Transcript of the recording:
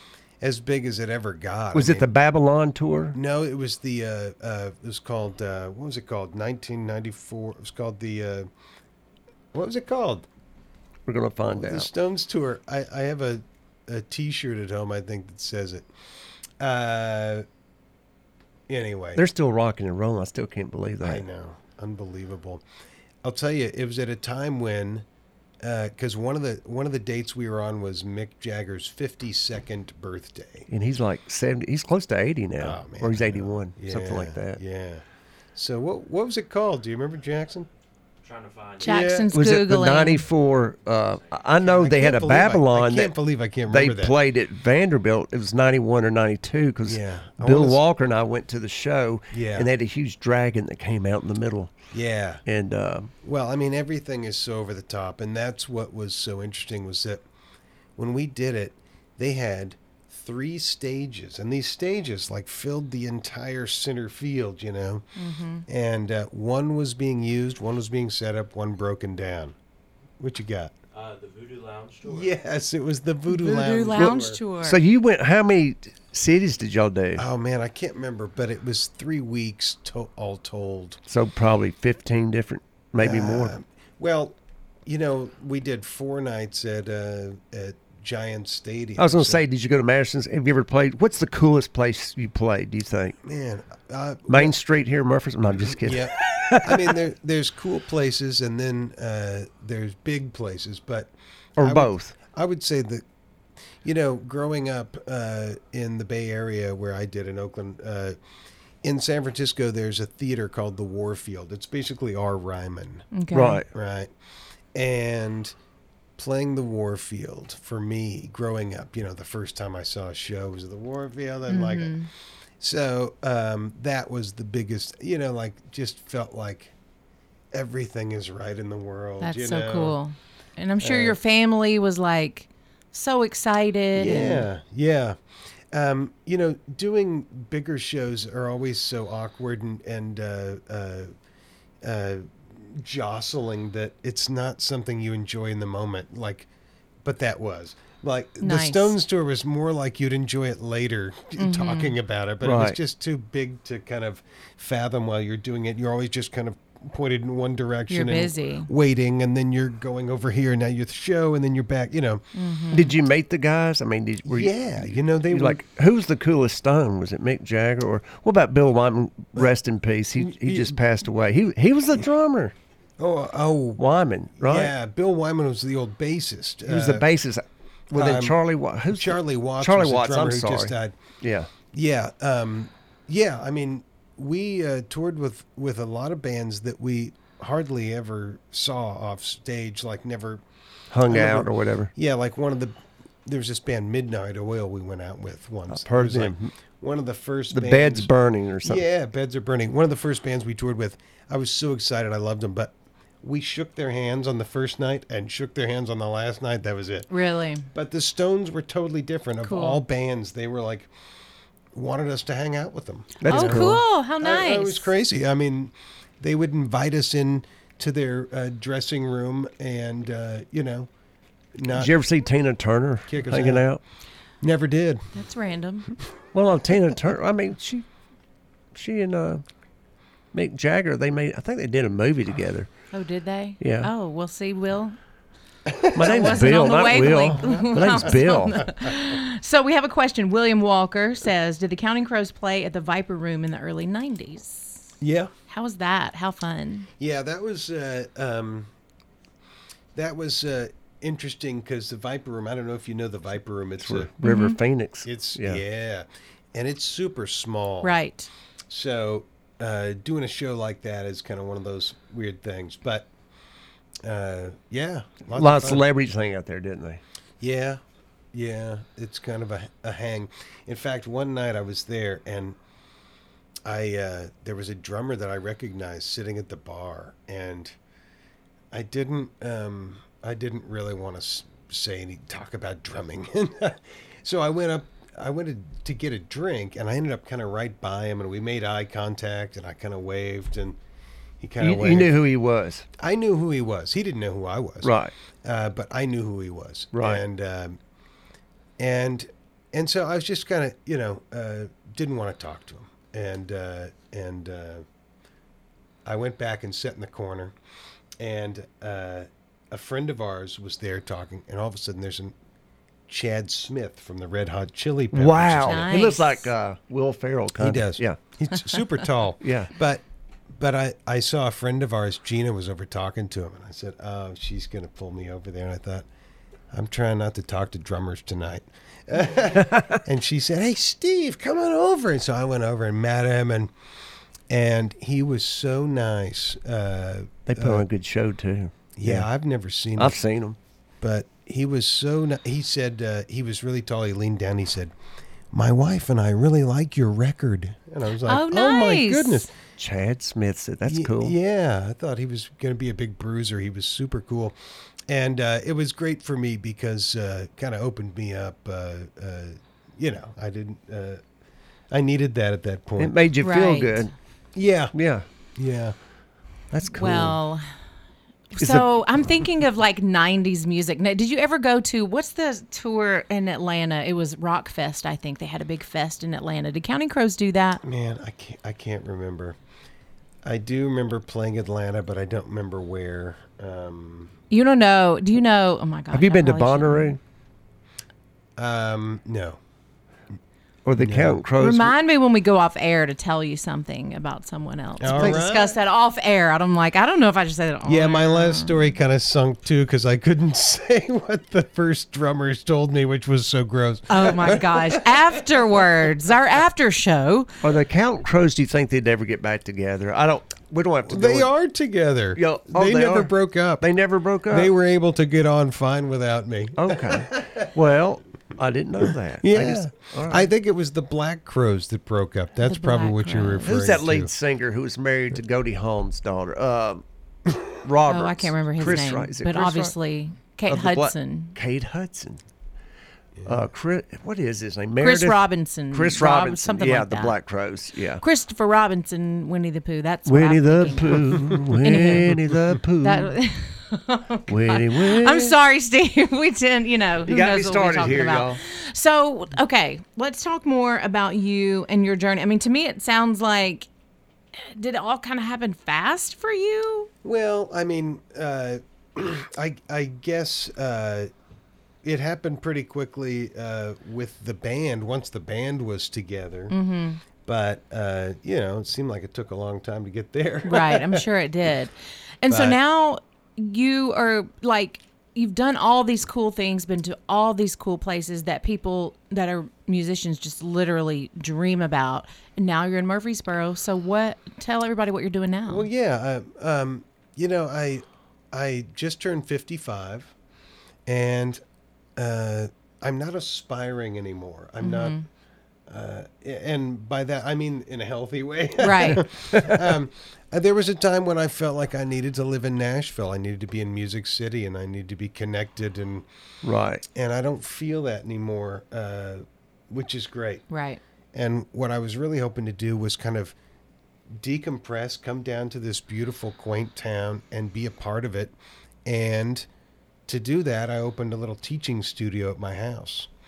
as big as it ever got. I was it the mean, Babylon tour? No, it was the. Uh, uh, it was called. Uh, what was it called? 1994. It was called the. Uh, what was it called? We're gonna find The out. Stones tour. I, I have a, a T-shirt at home. I think that says it. Uh, anyway, They're still rocking and rolling. I still can't believe that. I know. Unbelievable. I'll tell you, it was at a time when, because one of the one of the dates we were on was Mick Jagger's fifty second birthday. And he's like seventy. He's close to eighty now, Oh, man, or he's I know. eighty-one, something like Yeah, that. Yeah. So what what was it called? Do you remember Jackson? Jackson's was it the googling. '94? Uh, I know they had can't a believe I- Babylon. I, can't that believe I can't they remember that. played at Vanderbilt. It was '91 or '92 because Yeah, I Bill wanna s- Walker and I went to the show. Yeah. and they had a huge dragon that came out in the middle, Yeah. and uh, Well, I mean, everything is so over the top, and that's what was so interesting was that when we did it, they had three stages, and these stages like filled the entire center field, you know. Mm-hmm. And uh, one was being used, one was being set up, one broken down. What you got? Uh, the Voodoo Lounge store. Yes, it was the Voodoo, Voodoo Lounge. Lounge tour. so you went. How many t- cities did y'all do? Oh man, I can't remember, but it was three weeks to- all told. so probably 15 different, maybe uh, more. Well, you know, we did four nights at uh, at Giant Stadium. I was going to so- say, did you go to Madison's? Have you ever played? What's the coolest place you played? Do you think Man, uh, Main Street here, in Murfreesboro? No, I'm just kidding. yeah. I mean, there there's cool places, and then uh, there's big places, but Or I would- both. I would say that, you know, growing up uh, in the Bay Area where I did in Oakland, uh, in San Francisco, there's a theater called the Warfield. It's basically our Ryman, Okay. Right. right? And playing the Warfield for me growing up, you know, the first time I saw a show was the Warfield. I didn't like Mm-hmm. it. So um, that was the biggest, you know, like just felt like everything is right in the world. That's you so know? cool. And I'm sure Uh, your family was like so excited. and- Yeah, yeah. Um, you know, doing bigger shows are always so awkward and and uh, uh, uh, jostling that it's not something you enjoy in the moment. Like, but that was like the Nice. Mm-hmm. Stones tour was more like you'd enjoy it later, talking about it. But it was Right. just too big to kind of fathom while you're doing it. You're always just kind of pointed in one direction and busy. waiting and then you're going over here now you're at the show and then you're back you know Mm. Did you meet the guys? I mean, did, were you, Mm-hmm. yeah you know they you were like who's the coolest Stone? Was it Mick Jagger or what about Bill Wyman? Rest in peace. He he just Mm-hmm. passed away. He he was a drummer. Oh, oh, Wyman, right? yeah. Bill Wyman was the old bassist. He was the Uh, bassist. Well, then um, Charlie Watts. Who's the- Charlie Watts. Charlie was the Watts. drummer I'm who sorry. Just died. Yeah. Yeah, um, yeah. I mean, we uh, toured with with a lot of bands that we hardly ever saw off stage. Like never. Hung I out remember- or whatever. Yeah, like one of the. There was this band Midnight Oil we went out with once. heard It was, like, them. one of the first. The bands- bed's burning or something. Yeah, Beds Are Burning. One of the first bands we toured with. I was so excited. I loved them, but we shook their hands on the first night and shook their hands on the last night. That was it. Really? But the Stones were totally different. Of Cool. all bands, they were like wanted us to hang out with them. That's oh, cool. How nice. I- It was crazy. I mean, they would invite us in to their uh, dressing room, and uh, you know, not Did you ever see Tina Turner Kick us hanging out? out. never did. That's random. Well, no, Tina Turner. I mean, she, she and uh, Mick Jagger. They made. I think they did a movie together. Oh, did they? Yeah. Oh, we'll see, Will. My name's wasn't Bill, on the not Will. wavelength. My name's Bill. So we have a question. William Walker says, "Did the Counting Crows play at the Viper Room in the early '90s? Yeah, How was that? How fun? Yeah, that was uh, um, that was uh, interesting because the Viper Room. I don't know if you know the Viper Room. It's a, River Mm-hmm. Phoenix. it's yeah. and it's super small. Right? So uh, doing a show like that is kind of one of those weird things. But uh, yeah, A lot of fun. celebrities hang out there, didn't they? Yeah, yeah, it's kind of a, a hang. In fact, one night I was there and I uh, there was a drummer that I recognized sitting at the bar, and I didn't um, I didn't really want to say any talk about drumming, so I went up. I went to, to get a drink, and I ended up kind of right by him, and we made eye contact, and I kind of waved, and he kind of You, waved. you knew who he was, I knew who he was. He didn't know who I was right? uh, but I knew who he was. Right. And um, and and so I was just kind of you know uh, didn't want to talk to him, and uh, and uh, I went back and sat in the corner, and uh, a friend of ours was there talking, and all of a sudden there's an Chad Smith from the Red Hot Chili Peppers. Nice. he looks like uh, Will Ferrell. Kind He of. does. Yeah. He's super tall. Yeah. But but I, I saw a friend of ours, Gina, was over talking to him and I said, Oh, she's gonna pull me over there and I thought, I'm trying not to talk to drummers tonight. and she said, Hey Steve, come on over and so I went over and met him and and he was so nice. Uh, They put on a good show too. yeah, I've never seen him I've seen him. but he was so ni- he said uh, he was really tall he leaned down he said my wife and i really like your record and i was like Oh, oh, my nice. goodness Chad Smith said that's Y- cool. yeah i thought he was going to be a big bruiser he was super cool and uh, it was great for me because uh, kind of opened me up uh, uh, you know i didn't uh, i needed that at that It point made you feel Right. good. yeah Yeah. yeah That's cool. Well." Is so I'm thinking of like '90s music. Now, did you ever go to what's the tour in Atlanta? It was Rock Fest, I think. They had a big fest in Atlanta. Did Counting Crows do that? man i can't i can't remember i do remember playing atlanta but i don't remember where um, You don't know? Do you know? Oh my God! Have you I been to probably shouldn't. Bonnaroo? um, no or the Count Crows. Remind me when we go off air to tell you something about someone else. All we right. discuss that off air. and I'm like, I don't know if I should say that. on Yeah, my air. last story kind of sunk too because I couldn't say what the first drummers told me, which was so gross. Oh my gosh! Afterwards, our after show. Are the Count Crows? Do you think they'd ever get back together? I don't. We don't have to. go They in- are together. Yeah, oh, they, they never are. broke up. They never broke up. They were able to get on fine without me. okay. well, I didn't know that. Oh, I yeah, I, just- all right. think it was the Black Crows that broke up. That's The probably Black what you're Crows. referring Who's that to. lead singer who was married to Goldie Hawn's daughter? Um, Robert. Oh, I can't remember his Chris name, Rock- is it but Chris Rock? obviously Kate Of the Bla- Hudson, Kate Hudson. Uh, Chris, what is his name? Chris Meredith- Robinson, Chris Rob- Robinson. something yeah, like the that. Black Crows. Yeah. Christopher Robinson, Winnie the Pooh. That's what Winnie I'm the thinking. Pooh, Winnie the Pooh, That- Winnie, Winnie. I'm sorry, Steve. We tend, you know, who You got knows me what we're started talking here, about. y'all. So, okay, let's talk more about you and your journey. I mean, to me, it sounds like did it all kind of happen fast for you? Well, I mean, uh, I I guess uh, it happened pretty quickly uh, with the band once the band was together. Mm-hmm. But uh, you know, it seemed like it took a long time to get there. Right, I'm sure it did. And so But- now you are like you've done all these cool things, been to all these cool places that people that are musicians just literally dream about. And now you're in Murfreesboro. So what tell everybody what you're doing now. Well, yeah. I, um, you know, I I just turned fifty five, and uh, I'm not aspiring anymore. I'm not. Uh, and by that I mean in a healthy way. Right. Uh, There was a time when I felt like I needed to live in Nashville. I needed to be in Music City, and I needed to be connected. and Right. And I don't feel that anymore, uh, which is great. Right. And what I was really hoping to do was kind of decompress, come down to this beautiful, quaint town and be a part of it. And to do that, I opened a little teaching studio at my house.